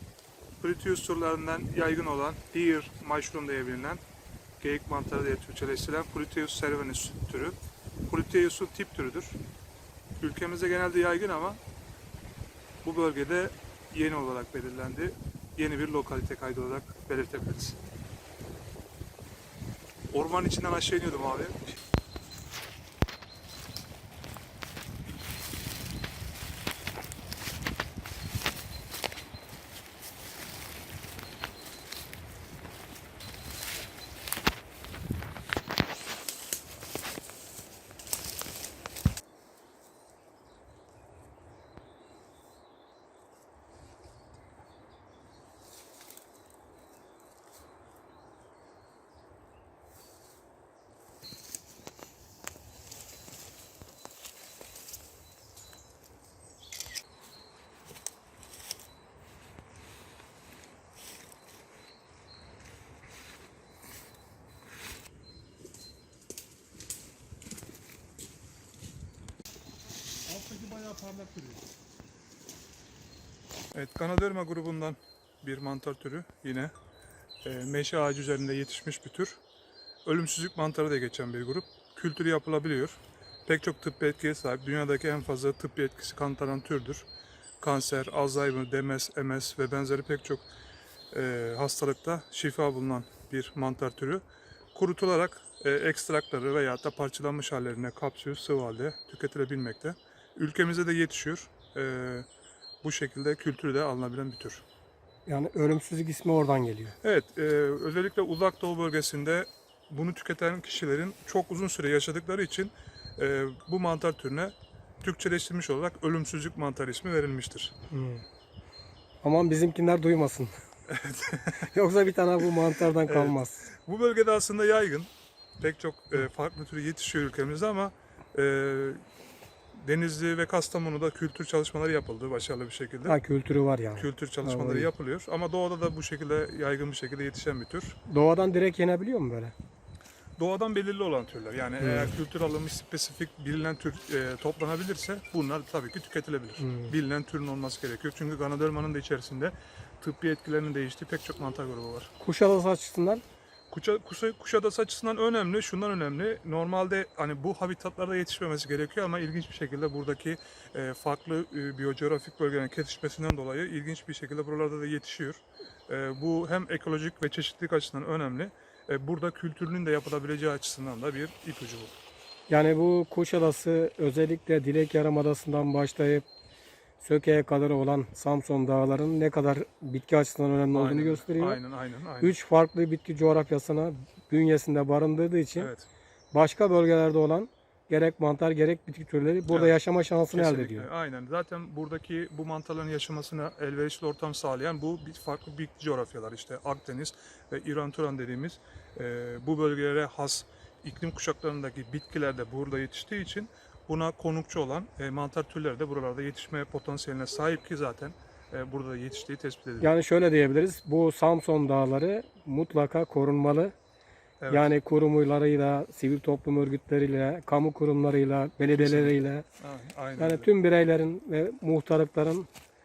Proteus türlerinden yaygın olan deer mushroom diye bilinen geyik mantarı diye Türkçeleştirilen Proteus cervenus türü. Proteus'un tip türüdür. Ülkemizde genelde yaygın ama bu bölgede yeni olarak belirlendi. Yeni bir lokalite kaydı olarak belirtebiliriz. Orman içinden aşağı iniyordum abi. Bayağı parlak duruyor. Evet, Ganaderma grubundan bir mantar türü yine. E, meşe ağacı üzerinde yetişmiş bir tür. Ölümsüzlük mantarı da geçen bir grup. Kültürü yapılabiliyor. Pek çok tıbbi etkiye sahip. Dünyadaki en fazla tıbbi etkisi kanıtlanan türdür. Kanser, Alzheimer, MS, MS ve benzeri pek çok e, hastalıkta şifa bulunan bir mantar türü. Kurutularak e, ekstrakları veya da parçalanmış hallerine kapsül, sıvı halde tüketilebilmekte. Ülkemizde de yetişiyor. E, bu şekilde kültürü de alınabilen bir tür. Yani ölümsüzlük ismi oradan geliyor. Evet, e, özellikle uzak doğu bölgesinde bunu tüketen kişilerin çok uzun süre yaşadıkları için e, bu mantar türüne Türkçeleştirilmiş olarak ölümsüzlük mantarı ismi verilmiştir. Hmm. Aman bizimkiler duymasın. Yoksa bir tane bu mantardan kalmaz. Bu bölgede aslında yaygın. Pek çok e, farklı türü yetişiyor ülkemizde ama e, Denizli ve Kastamonu'da kültür çalışmaları yapıldı başarılı bir şekilde. Ha kültürü var yani. Kültür çalışmaları Vallahi. yapılıyor ama doğada da bu şekilde yaygın bir şekilde yetişen bir tür. Doğadan direkt yenebiliyor mu böyle? Doğadan belirli olan türler. Yani Hmm. eğer kültür alınmış spesifik bilinen tür e, toplanabilirse bunlar tabii ki tüketilebilir. Hmm. Bilinen türün olması gerekiyor. Çünkü Ganoderma'nın da içerisinde tıbbi etkilerinin değiştiği pek çok mantar grubu var. Kuşadası açısından Kuşa, kuşa, kuşadası açısından önemli, şundan önemli. Normalde hani bu habitatlarda yetişmemesi gerekiyor ama ilginç bir şekilde buradaki e, farklı e, biyocoğrafik bölgelerin kesişmesinden dolayı ilginç bir şekilde buralarda da yetişiyor. E, bu hem ekolojik ve çeşitlilik açısından önemli. E, burada kültürünün de yapılabileceği açısından da bir ipucu bu. yani bu Kuşadası özellikle Dilek Yarımadası'ndan başlayıp Söke'ye kadar olan Samson dağlarının ne kadar bitki açısından önemli olduğunu Aynen, gösteriyor. Aynen, aynen, aynen. Üç farklı bitki coğrafyasına bünyesinde barındırdığı için Evet, başka bölgelerde olan gerek mantar gerek bitki türleri burada Evet, yaşama şansını elde kesinlikle. ediyor. Aynen. Zaten buradaki bu mantarların yaşamasına elverişli ortam sağlayan bu farklı bitki coğrafyalar işte Akdeniz ve İran Turan dediğimiz e, bu bölgelere has iklim kuşaklarındaki bitkiler de burada yetiştiği için buna konukçu olan e, mantar türleri de buralarda yetişme potansiyeline sahip ki zaten e, burada yetiştiği tespit edildi. Yani şöyle diyebiliriz. Bu Samson dağları mutlaka korunmalı. Evet. Yani kurumlarıyla, sivil toplum örgütleriyle, kamu kurumlarıyla, belediyeleriyle, Aynen yani öyle. tüm bireylerin ve muhtarlıkların